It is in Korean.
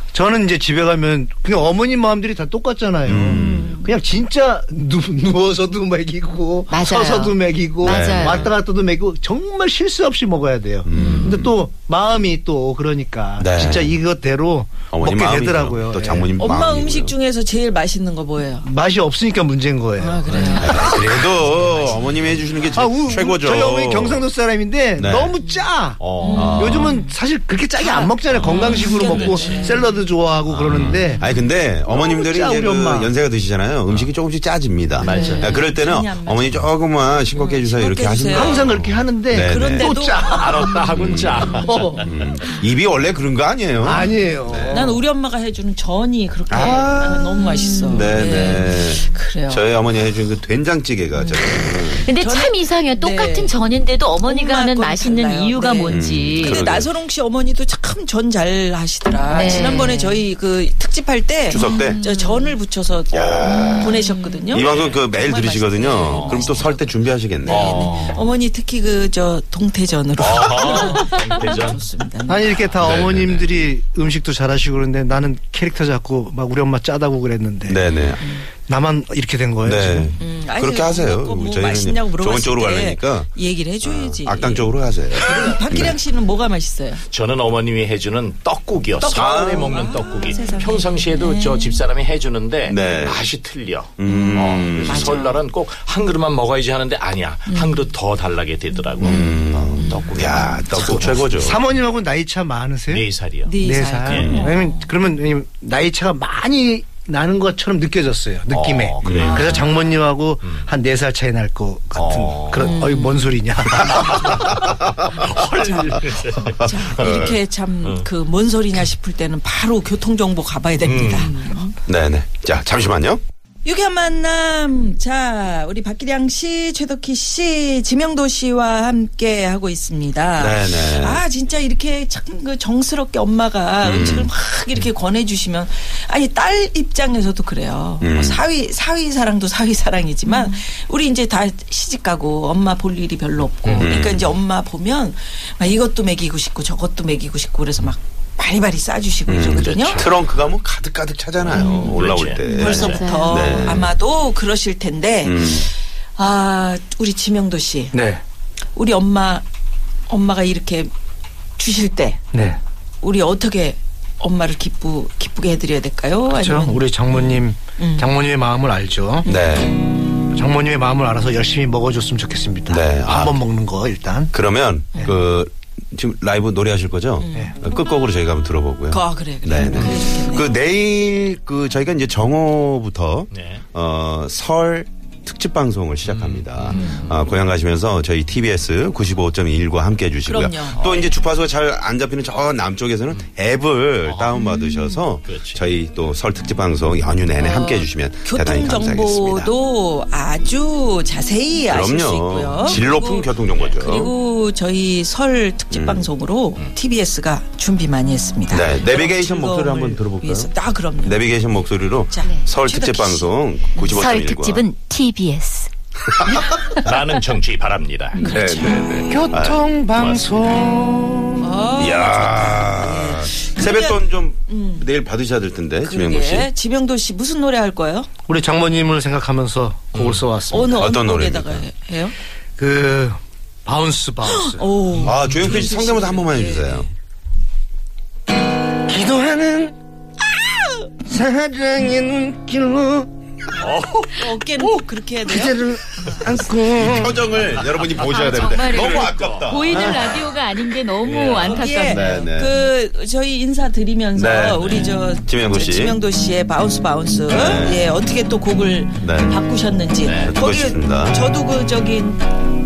저는 이제 집에 가면 그냥 어머님 마음들이 다 똑같잖아요. 음. 그냥 진짜 누, 누워서도 먹이고 맞아요. 서서도 먹이고 맞아요. 왔다 갔다도 먹이고 정말 실수 없이 먹어야 돼요. 근데 또 마음이 또 그러니까 음. 네. 진짜 이것대로 어머니 먹게 마음이 되더라고요. 또 예. 장모님 네. 엄마 마음이고요. 네. 음식 중에서 제일 맛있는 거 뭐예요? 맛이 없으니까 문제인 거예요. 아, 그래요. 그래도 어머님이 해주시는 게 제- 아, 우- 최고죠. 저희 어머니 경상도 사람인데 네. 너무 짜. 어. 아. 요즘은 사실 그렇게 짜게 안 먹잖아요. 건강식으로 먹고 샐러드 좋아하고 그러는데 아니 근데 어머님들이 짜, 이제 우리 그 엄마. 연세가 드시잖아요. 음식이 조금씩 짜집니다. 맞아요. 네, 그럴 때는 안 맞아요. 어머니 조금만 싱겁게 해주세요. 이렇게 싱겁게 해주세요. 하시면 항상 그렇게 하는데 네, 그런데도 또 짜. 알았다 하군 자. 어. 음, 입이 원래 그런 거 아니에요? 아니에요. 네. 난 우리 엄마가 해주는 전이 그렇게 아, 너무 맛있어. 예. 네네. 그래요. 저희 어머니 해준 그 된장찌개가 저는 음. 근데 참 이상해요. 똑같은 전인데도 어머니가 엄마 하는 건 맛있는 달라요. 이유가 네. 뭔지. 근데 그러게요. 나선홍 씨 어머니도 참 전 잘 하시더라. 네. 지난번에 저희 그 특집할 때 추석 때. 저 전을 붙여서 보내셨거든요. 네. 이 방송 그 매일 정말 들으시거든요. 맛있어요. 그럼 또 설 때 준비하시겠네요. 어머니 특히 그 저 동태전으로 아. 되죠. 좋습니다. 네. 아니 이렇게 다 어머님들이 음식도 잘하시고 그런데 나는 캐릭터 잡고 막 우리 엄마 짜다고 그랬는데 네네. 나만 이렇게 된 거예요. 네. 지금. 음, 아니, 그렇게 하세요. 그거 뭐 저희는 맛있냐고 물어봤을 좋은 쪽으로 때 가려니까. 아, 얘기를 해줘야지. 그 악당 쪽으로 네. 하세요. 박기량 씨는 뭐가 맛있어요? 저는 어머님이 해주는 떡국이요. 떡국. 사흘에 아, 먹는 떡국이. 세상에. 평상시에도 저 집사람이 해주는데 네. 맛이 틀려. 음. 어, 그래서 설날은 꼭 한 그릇만 먹어야지 하는데 아니야. 한 그릇 더 달라게 되더라고. 어, 떡국이. 음. 야, 떡국 최고죠. 그렇죠. 사모님하고 나이 차 많으세요? 네 살이요. 네 네살 살. 그럼요. 왜냐면 그러면 왜냐면 나이 차가 많이 나는 것처럼 느껴졌어요. 느낌에. 어, 그래. 그래요? 서 장모님하고 한 네 살 차이 날 것 같은 어. 그런 어이 뭔 소리냐. 이렇게 참 음. 그 뭔 음. 소리냐 싶을 때는 바로 교통정보 가봐야 됩니다. 네네. 자, 네, 잠시만요. 유쾌한 만남. 자, 우리 박기량 씨, 최덕희 씨, 지명도 씨와 함께 하고 있습니다. 네네. 아, 진짜 이렇게 참 그 정스럽게 엄마가 음식을 막 이렇게 권해주시면, 아니, 딸 입장에서도 그래요. 음. 뭐 사위, 사위 사랑도 사위 사랑이지만, 우리 이제 다 시집가고 엄마 볼 일이 별로 없고, 음. 그러니까 이제 엄마 보면 막 이것도 먹이고 싶고 저것도 먹이고 싶고 그래서 막 바리바리 싸주시고 음, 이러거든요. 트렁크가 뭐 가득가득 차잖아요. 올라올 그렇지. 때. 음. 그렇죠. 벌써부터 네. 음. 아마도 그러실 텐데 아 우리 지명도 씨 네. 우리 엄마 엄마가 이렇게 주실 때 네. 우리 어떻게 엄마를 기쁘 기쁘게 해드려야 될까요? 그렇죠. 아니면 우리 장모님, 장모님의 마음을 알죠. 네. 장모님의 마음을 알아서 열심히 먹어줬으면 좋겠습니다. 네. 아. 한번 먹는 거 일단. 그러면 네. 그 지금 라이브 노래하실 거죠? 음. 네. 끝곡으로 저희가 한번 들어보고요. 아, 그래, 그래. 네네. 그 내일 그 저희가 이제 정오부터 어, 설 특집 방송을 시작합니다. 음. 아, 고향 가시면서 저희 TBS 95.1과 함께 해주시고요. 그럼요. 또 이제 주파수가 잘 안 잡히는 저 남쪽에서는 앱을 다운 받으셔서 저희 또 설 특집 방송 연휴 내내 함께 해주시면 대단히 어. 교통 감사하겠습니다. 정보도 아주 자세히 아실 수 있고요. 그럼요. 질 높은 그리고- 교통 정보죠. 그리고 저희 설 특집 방송으로 TBS가 준비 많이 했습니다. 음. 네, 내비게이션 즐거움을 목소리를 한번 들어볼까요? 네. 위해서. 아, 그럼요. 내비게이션 목소리로 자, 서울 최덕희 특집 씨. 방송 95.1과 설 특집은 TBS. 많은 청취 바랍니다. 네, 네, 네. 교통방송. 어, 이야. 세뱃돈 좀 내일 받으셔야 될 텐데 지명도 씨. 네. 그러게. 지명도 씨 무슨 노래 할 거예요? 우리 장모님을 생각하면서 곡을 써왔습니다. 어느 어떤 어떤 노래에다가 노래입니까? 해요? 그, 바운스, 바운스. 오. 아 조영필 씨 성대모사 한 번만 해주세요. 기도하는 사랑의 눈길로 어깨는 그렇게 해야 돼요? 그대를 음. 안고 표정을 여러분이 보셔야 되는데 너무 아깝다. 보이는 라디오가 아닌 게 너무 예. 안타깝네요. 네, 네. 그 저희 인사 드리면서 네, 네. 우리 저 지명도 씨. 지명도 씨의 바운스 바운스 네. 예 어떻게 또 곡을 네. 바꾸셨는지 네, 듣고 싶습니다. 저도 그 저기